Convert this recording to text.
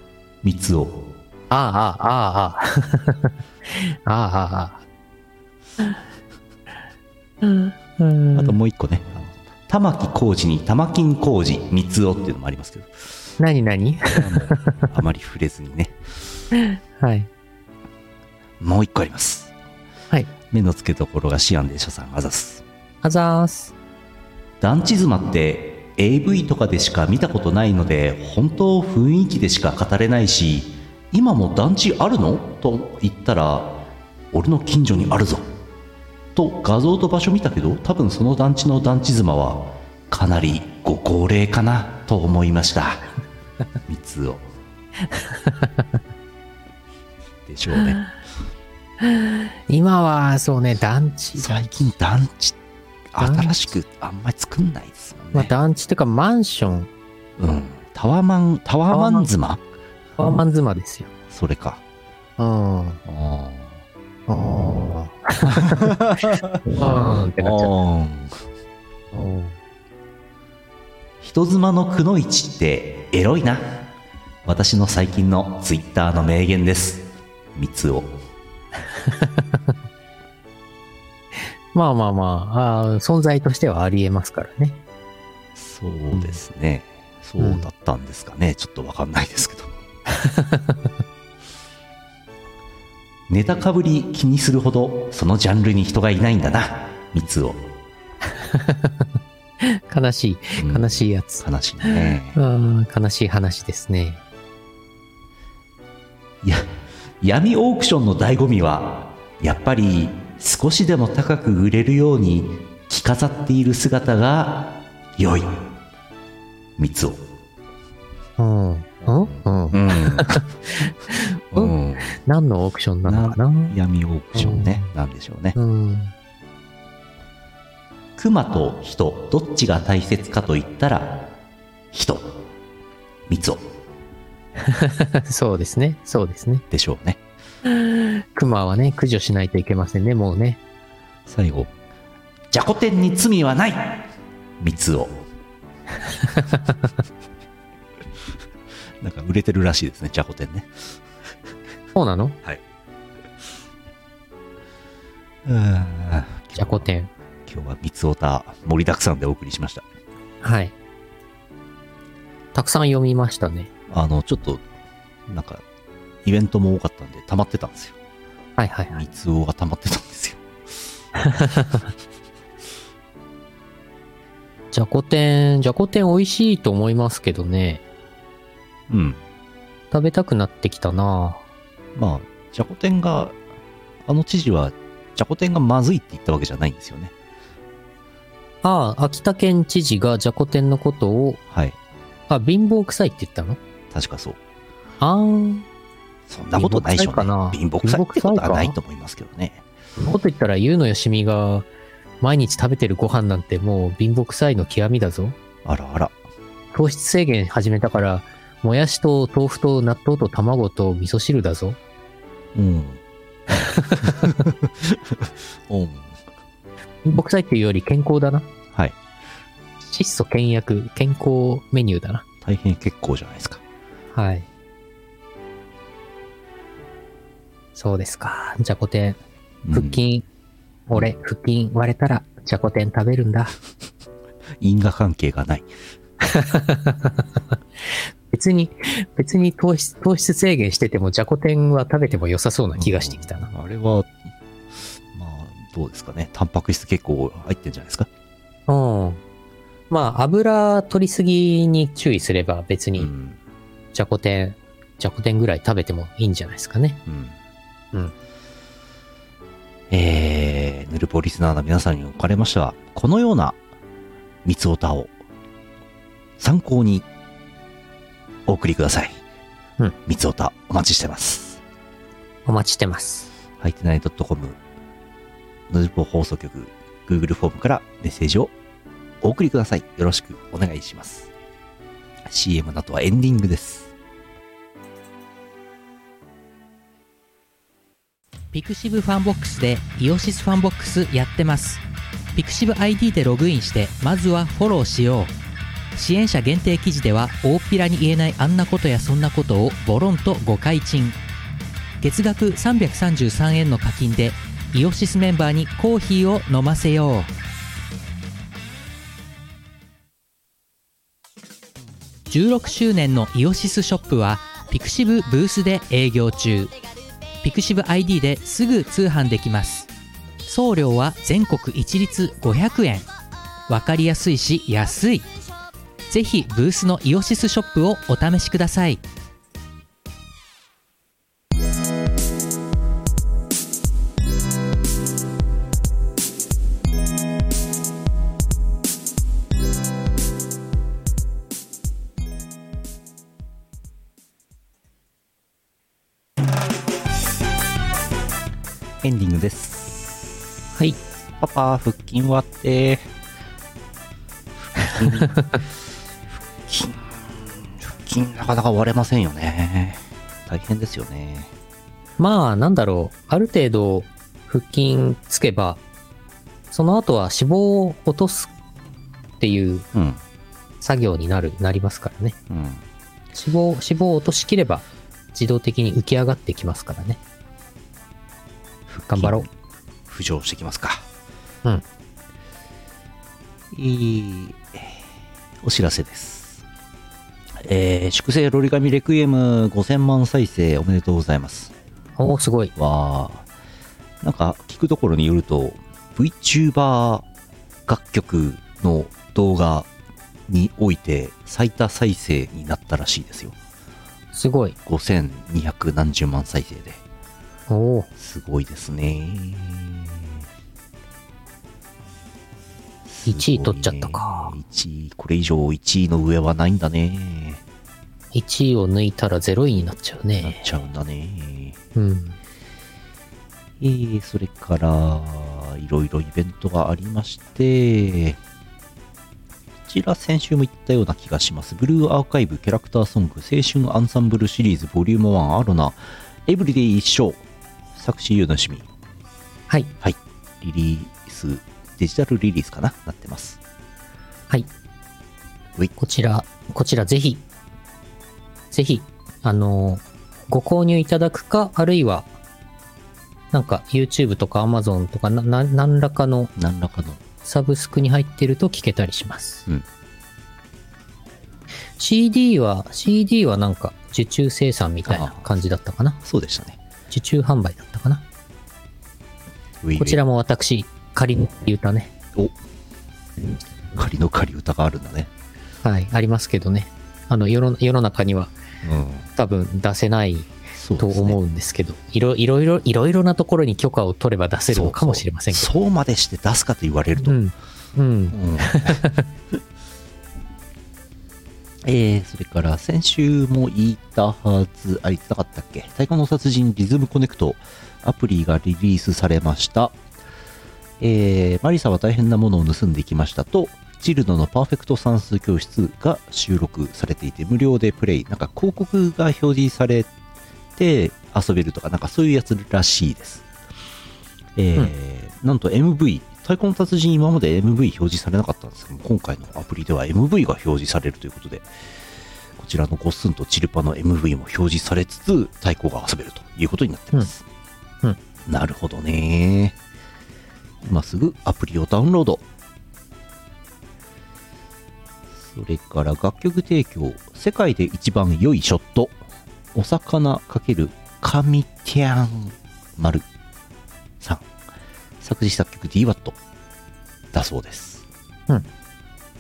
三つをああ、ああ、 ああ。ああ、ああ。うん。あともう一個ねあの玉木浩二に玉金浩二三つをっていうのもありますけど何何 あまり触れずにねはい。もう一個ありますはい。目の付けどころがシアンで所さんあざすあざーす。団地妻って AV とかでしか見たことないので本当雰囲気でしか語れないし今も団地あるのと言ったら俺の近所にあるぞと画像と場所見たけど多分その団地の団地妻はかなりご高齢かなと思いました 三つをでしょうね今は、そうね、団地。最近団地団地新しくあんまり作んないですもんね、まあ、団地っていうか、マンション、うん、タワマンタワーマン妻パワーマン妻ですよ。それかうん。うん。あうんってなっちゃう。うん人妻のくのいちってエロいな私の最近のツイッターの名言です三つをまあまあまあ、あー存在としてはありえますからね。そうですね、そうだったんですかねちょっとわかんないですけど ネタかぶり気にするほどそのジャンルに人がいないんだな三つを悲しい、悲しいやつ。悲しいねうん、悲しい話ですね。いや闇オークションの醍醐味はやっぱり少しでも高く売れるように着飾っている姿が良い三つをうん。うんうん。うん。 うん。何のオークションなのかな闇オークションね。なんでしょうね。うん。熊と人、どっちが大切かと言ったら、人。三つそうですね。そうですね。でしょうね。熊はね、駆除しないといけませんね、もうね。最後。じゃこ天に罪はない三つ を。なんか売れてるらしいですね、じゃこ天ね。そうなのうん。じゃこ天。今日は三つおた盛りだくさんでお送りしました。はい。たくさん読みましたね。あの、ちょっと、なんか、イベントも多かったんで、溜まってたんですよ。はいはいはい。三つおが溜まってたんですよ。じゃこ天、じゃこ天美味しいと思いますけどね。うん。食べたくなってきたなまあ、じゃこ天が、あの知事は、じゃこ天がまずいって言ったわけじゃないんですよね。ああ、秋田県知事がじゃこ天のことを、はい。あ、貧乏臭いって言ったの確かそう。あーん。そんなことないでしょう、ね。貧貧乏乏くくささいいかってことはないと思いますけどね。そんなこと言ったら、ゆうのよしみが、毎日食べてるご飯なんてもう貧乏臭いの極みだぞ。あらあら。糖質制限始めたから、もやしと豆腐と納豆と卵と味噌汁だぞ。うん。うん。貧乏臭いっていうより健康だな。はい。質素倹約、健康メニューだな。大変結構じゃないですか。はい。そうですか。じゃこ天。うん腹筋。俺、腹筋割れたら、じゃこ天食べるんだ。 因果関係がない。別に、別に糖質、糖質制限してても、じゃこ天は食べても良さそうな気がしてきたな。うんあれは、まあ、どうですかね。タンパク質結構入ってんじゃないですか。うん。まあ、油取りすぎに注意すれば別うに、ん。じゃこ天、じゃこ天ぐらい食べてもいいんじゃないですかね。うん。うん。えー、ヌルポリスナーの皆さんにおかれましては、このような三つおたを参考にお送りください。うん。三つおたお待ちしてます。お待ちしてます。はいてない .com、ヌルポ放送局、Google フォームからメッセージをお送りください。よろしくお願いします。CM の後はエンディングです。ピクシブファンボックスでイオシスファンボックスやってます。ピクシブ ID でログインして、まずはフォローしよう。支援者限定記事では、大っぴらに言えないあんなことやそんなことをボロンと誤解賃。月額333円の課金で、イオシスメンバーにコーヒーを飲ませよう。16周年のイオシスショップは、ピクシブブースで営業中。ピクシブ ID ですぐ通販できます送料は全国一律500円わかりやすいし安いぜひブースのイオシスショップをお試しくださいエンディングです。はい。パパ、腹筋割って。腹筋、腹筋、腹筋なかなか割れませんよね。大変ですよね。まあ、なんだろう。ある程度、腹筋つけば、その後は脂肪を落とすっていううん、作業になる、なりますからね。うん。脂肪、脂肪を落としきれば、自動的に浮き上がってきますからね。頑張ろう。浮上してきますか。うん。いい、お知らせです。えー、粛清ロリガミレクイエム5000万再生おめでとうございます。おお、すごい。は、なんか聞くところによると、VTuber 楽曲の動画において最多再生になったらしいですよ。すごい。 5200何十万再生で。おお。すごいですね。 1位取っちゃったかすごいね1位、これ以上1位の上はないんだね。 1位を抜いたら0位になっちゃうなっね。ちゃうんだね。うん。えー、それから、いろいろイベントがありまして、こちら先週も言ったような気がします。ブルーアーカイブキャラクターソング青春アンサンブルシリーズボリューム1アロナエブリデイ一生作詞ユーの趣味はい。はい。リリース、デジタルリリースかななってます。はい。ういこちら、こちらぜひ、ぜひ、あの、ご購入いただくか、あるいは、なんか YouTube とか Amazon とかな、な、何らかの何らかの。サブスクに入ってると聞けたりします。うん CD は、CD はなんか受注生産みたいな感じだったかな。そうでしたね。受注販売だったかな。ういういこちら。も私、仮に歌ね。お仮の仮歌があるんだね。はい、ありますけどね。あの、世の世の中にはうん。多分出せないそうとですね思うんですけど、いろいろいろ、いろいろなところに許可を取れば出せるのかもしれませんけど。そうそうそうまでして出すかと言われると、うん。うん。うん えー、それから先週も言いたはずありつなかったっけ「太鼓の殺人リズムコネクト」アプリがリリースされましたえーマリサは大変なものを盗んでいきましたとチルノのパーフェクト算数教室が収録されていて無料でプレイなんか広告が表示されて遊べるとかなんかそういうやつらしいですえーなんと MV 太鼓の達人今まで MV 表示されなかったんですけど今回のアプリでは MV が表示されるということでこちらのゴッスンとチルパの MV も表示されつつ太鼓が遊べるということになってます、うんうんなるほどね今すぐアプリをダウンロードそれから楽曲提供世界で一番良いショットお魚×神ティアン丸さん作詞作曲 DWAT だそうですうん